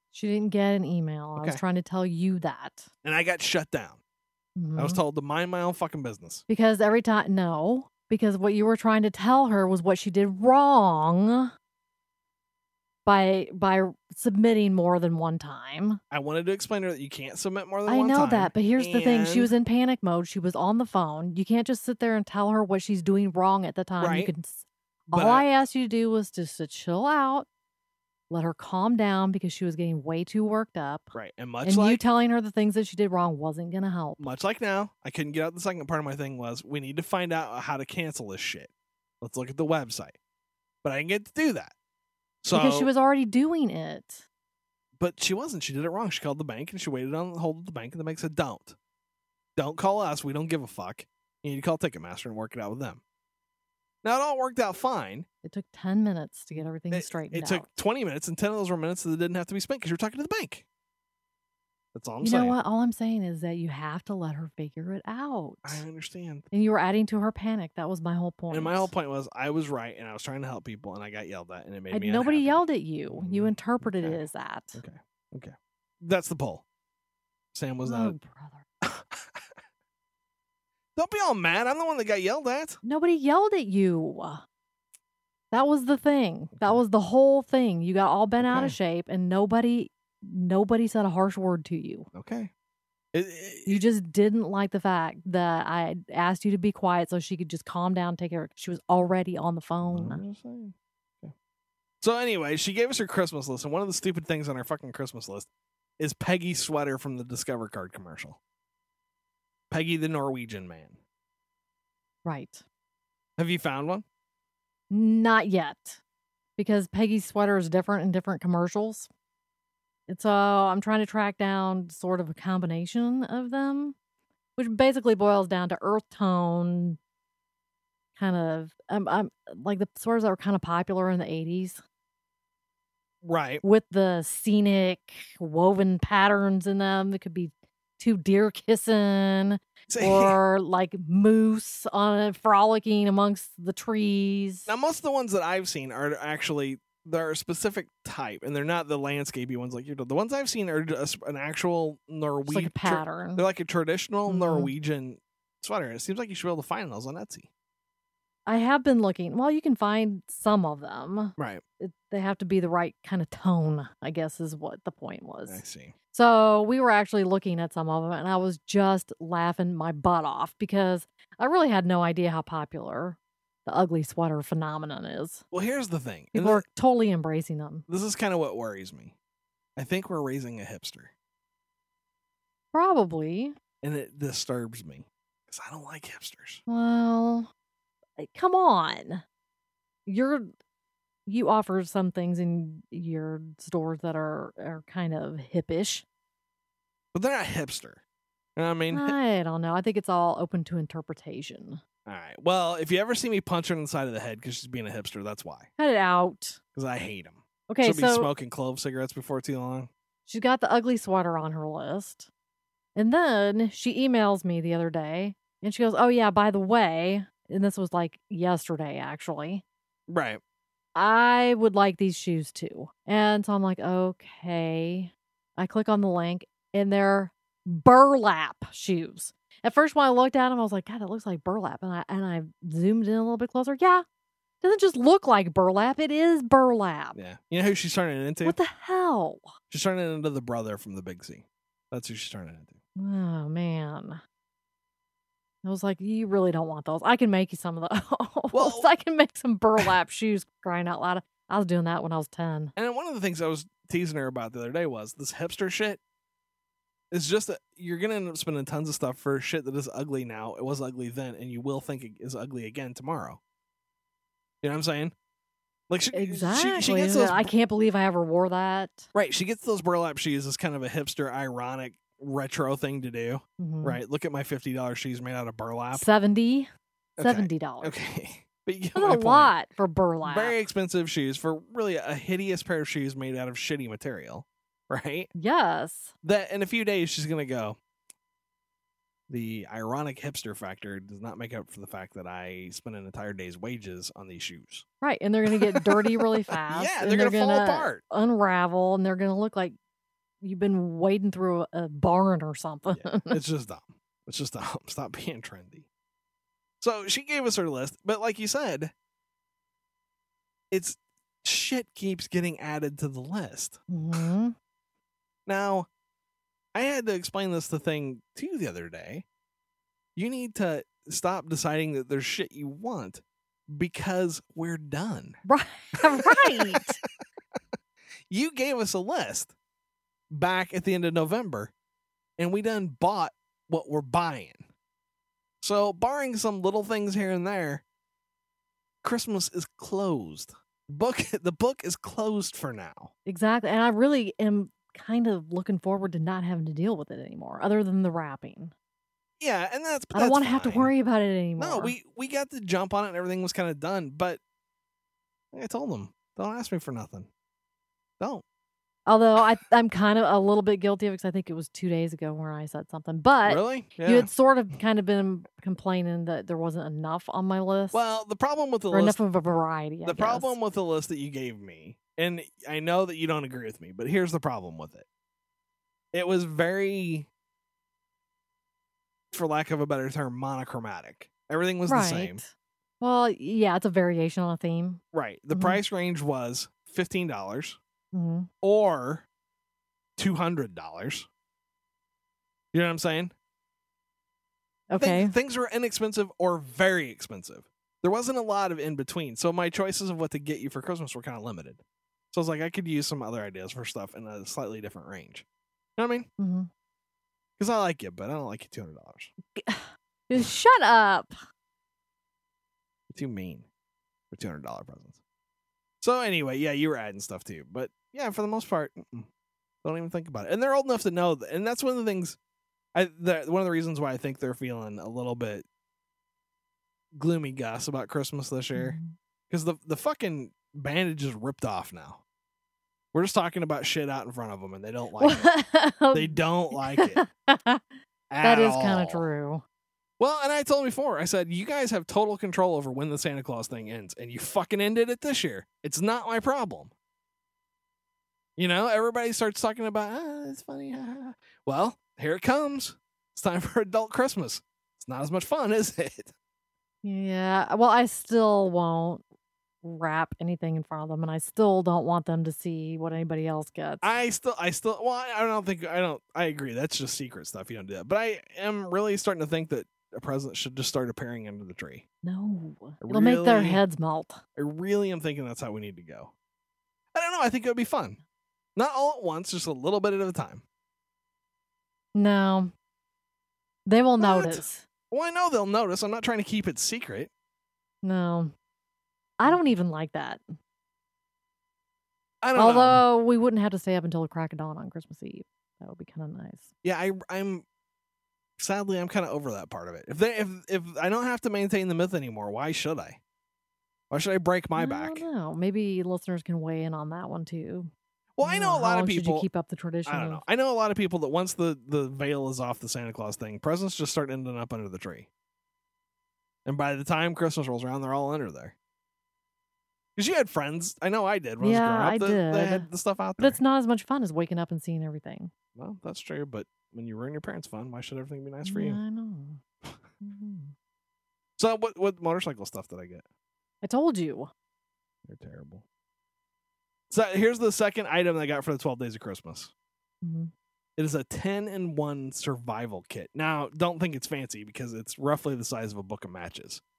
She didn't get an email. I Okay. was trying to tell you that. and I got shut down. I was Mhm. told to mind my own fucking business. because every time, no, because what you were trying to tell her was what she did wrong by by submitting more than one time. I wanted to explain to her that you can't submit more than I one know time, that, but here's the thing: she and- was in panic mode. She was on the phone. You can't just sit there and tell her what she's doing wrong at the time. Right. You can. s- but All I asked you to do was just to chill out, let her calm down because she was getting way too worked up. right, and much and like you telling her the things that she did wrong wasn't going to help. much like now, I couldn't get out. The second part of my thing was we need to find out how to cancel this shit. Let's look at the website, but I didn't get to do that. So because she was already doing it. but she wasn't. She did it wrong. She called the bank and she waited on hold at the bank, and the bank said, "Don't, don't call us. We don't give a fuck. You need to call Ticketmaster and work it out with them." Now it all worked out fine. It took 10 minutes to get everything it, straightened it took out. 20 minutes, and 10 of those were minutes that didn't have to be spent because you were talking to the bank. That's all I'm you saying. know what? All I'm saying is that you have to let her figure it out. I understand. And you were adding to her panic. That was my whole point. And my whole point was I was right, and I was trying to help people, and I got yelled at, and it made I- me nobody unhappy. yelled at you. You Mm, interpreted okay. it as that. Okay. That's the poll. Sam was oh, not. brother. Don't be all mad. I'm the one that got yelled at. Nobody yelled at you. That was the thing. That Okay. was the whole thing. You got all bent out of Okay. shape and nobody nobody said a harsh word to you. Okay. It- it- You just didn't like the fact that I had asked you to be quiet so she could just calm down, take her. She was already on the phone. I'm just saying. Yeah. So anyway, she gave us her Christmas list, and one of the stupid things on her fucking Christmas list is Peggy sweater from the Discover Card commercial. Peggy the Norwegian man. Right. Have you found one? Not yet, because Peggy's sweater is different in different commercials. And so I'm trying to track down sort of a combination of them, which basically boils down to earth tone, kind of um, um, like the sweaters that were kind of popular in the 80s Right. with the scenic woven patterns in them. It could be two deer kissing or like moose on a frolicking amongst the trees. Now, most of the ones that I've seen are actually they're a specific type, and they're not the landscapey ones like you. The ones I've seen are just an actual It's Norwegian like a pattern. They're like a traditional Mhm. Norwegian sweater. It seems like you should be able to find those on Etsy. I have been looking. Well, you can find some of them. Right. It, they have to be the right kind of tone, I guess, is what the point was. I see. So we were actually looking at some of them, and I was just laughing my butt off because I really had no idea how popular the ugly sweater phenomenon is. Well, here's the thing. and People are totally embracing them. this is kind of what worries me. I think we're raising a hipster, Probably. and it disturbs me because I don't like hipsters. Well, like, come on. You're you offer some things in your stores that are are kind of hippish. But they're not hipster. You know what I mean? I don't know. I think it's all open to interpretation. All right. Well, if you ever see me punch her in the side of the head because she's being a hipster, that's why. Cut it out. Because I hate them. Okay, She'll be so smoking clove cigarettes before too long. she's got the ugly sweater on her list. And then she emails me the other day and she goes, Oh, yeah, by the way, and this was like yesterday actually, Right. I would like these shoes too. And so I'm like, Okay. I click on the link and they're burlap shoes. At first, when I looked at them, I was like, God, it looks like burlap. And I, and I zoomed in a little bit closer. Yeah, doesn't just look like burlap, it is burlap. Yeah. You know who she's turning it into? What the hell? she's turning it into the brother from the Big C. That's who she's turning it into. Oh man. I was like, you really don't want those. I can make you some of those. Well- I can make some burlap shoes crying out loud. I was doing that when I was 10. And then one of the things I was teasing her about the other day was this hipster shit. It's just that you're gonna end up spending tons of stuff for shit that is ugly now. It was ugly then, and you will think it is ugly again tomorrow. You know what I'm saying? Like she, Exactly. she, she gets those I can't believe I ever wore that. right. She gets those burlap shoes as kind of a hipster, ironic, retro thing to do. Mhm. Right. Look at my fifty dollars shoes made out of burlap. 70 Okay. $70. Okay, but you get That's my a point. lot for burlap. Very expensive shoes for really a hideous pair of shoes made out of shitty material, right? Yes. that in a few days she's gonna go. The ironic hipster factor does not make up for the fact that I spent an entire day's wages on these shoes. Right. And they're going to get dirty really fast. yeah, and they're, gonna, fall apart. Unravel and they're going to look like you've been wading through a, a barn or something. Yeah, it's just dumb. It's just dumb. Stop being trendy. So she gave us her list, but like you said, it's shit keeps getting added to the list. Mm-hmm. hmm Now, I had to explain this to thing to you the other day. You need to stop deciding that there's shit you want because we're done. Right. right. You gave us a list back at the end of November, and we done bought what we're buying. So, barring some little things here and there, Christmas is closed. Book the book is closed for now. Exactly. And I really am kind of looking forward to not having to deal with it anymore, other than the wrapping. Yeah, and that's I don't want want to have to worry about it anymore. No, we we got the jump on it and everything was kind of done, but I told them, don't ask me for nothing. Don't. Although I, I'm kind of a little bit guilty of it because I think it was two days ago where I said something. But really? Yeah. you had sort of kind of been complaining that there wasn't enough on my list. well, the problem with the or list enough of a variety. I the guess. problem with the list that you gave me, and I know that you don't agree with me, but here's the problem with it. It was very for lack of a better term, monochromatic. Everything was the same. Right. Well, yeah, it's a variation on a theme. Right. The Mhm. price range was fifteen dollars hmm or two hundred dollars. You know what I'm saying? Thi- Okay. things were inexpensive or very expensive. There wasn't a lot of in between. So my choices of what to get you for Christmas were kind of limited. So I was like, I could use some other ideas for stuff in a slightly different range. You know what I mean? hmm Because I like you, but I don't like you two hundred dollars. Just shut up. You're too mean for two hundred dollar presents. So anyway, yeah, you were adding stuff too, but yeah, for the most part, mm-mm. don't even think about it. And they're old enough to know, that, and that's one of the things. I the, one of the reasons why I think they're feeling a little bit gloomy, Gus, about Christmas this year, Mhm. because the the fucking bandage is ripped off now. We're just talking about shit out in front of them, and they don't like it. Well- They don't like it. that at is kind all. of true. Well, and I told him before, I said, you guys have total control over when the Santa Claus thing ends, and you fucking ended it this year. It's not my problem. You know, everybody starts talking about, ah, it's funny. ha, ha, ha." Well, here it comes. It's time for adult Christmas. It's not as much fun, is it? Yeah. Well, I still won't wrap anything in front of them, and I still don't want them to see what anybody else gets. I still, I still, well, I- I don't think, I don't, I agree. That's just secret stuff. You don't do that. But I am really starting to think that a present should just start appearing under the tree. no. It'll make their really- heads melt. I really am thinking that's how we need to go. I don't know. I think it would be fun. Not all at once, just a little bit at a time. No. They will What? notice. Well, I know they'll notice. I'm not trying to keep it secret. No. I Mm. don't even like that. I don't know. Although we wouldn't have to stay up until the crack of dawn on Christmas Eve. That would be kind of nice. Yeah, I, I'm. Sadly, I'm kind of over that part of it. If they, if, if I don't have to maintain the myth anymore, why should I? Why should I break my back? No, maybe listeners can weigh in on that one too. Well, I You know a how lot of long Should people. you keep up the tradition? I don't know. of- I know a lot of people that once the the veil is off the Santa Claus thing, presents just start ending up under the tree. And by the time Christmas rolls around, they're all under there. Because you had friends, I know I did when Yeah, I I was growing up. that- They did. had the stuff out But there. it's not as much fun as waking up and seeing everything. well, that's true. But when you ruin your parents' fun, why should everything be nice for you? I know. Mhm. So what what motorcycle stuff did I get? I told you. They're terrible. So here's the second item I got for the twelve days of Christmas. Mhm. It is a 10 in 1 survival kit. Now, don't think it's fancy because it's roughly the size of a book of matches.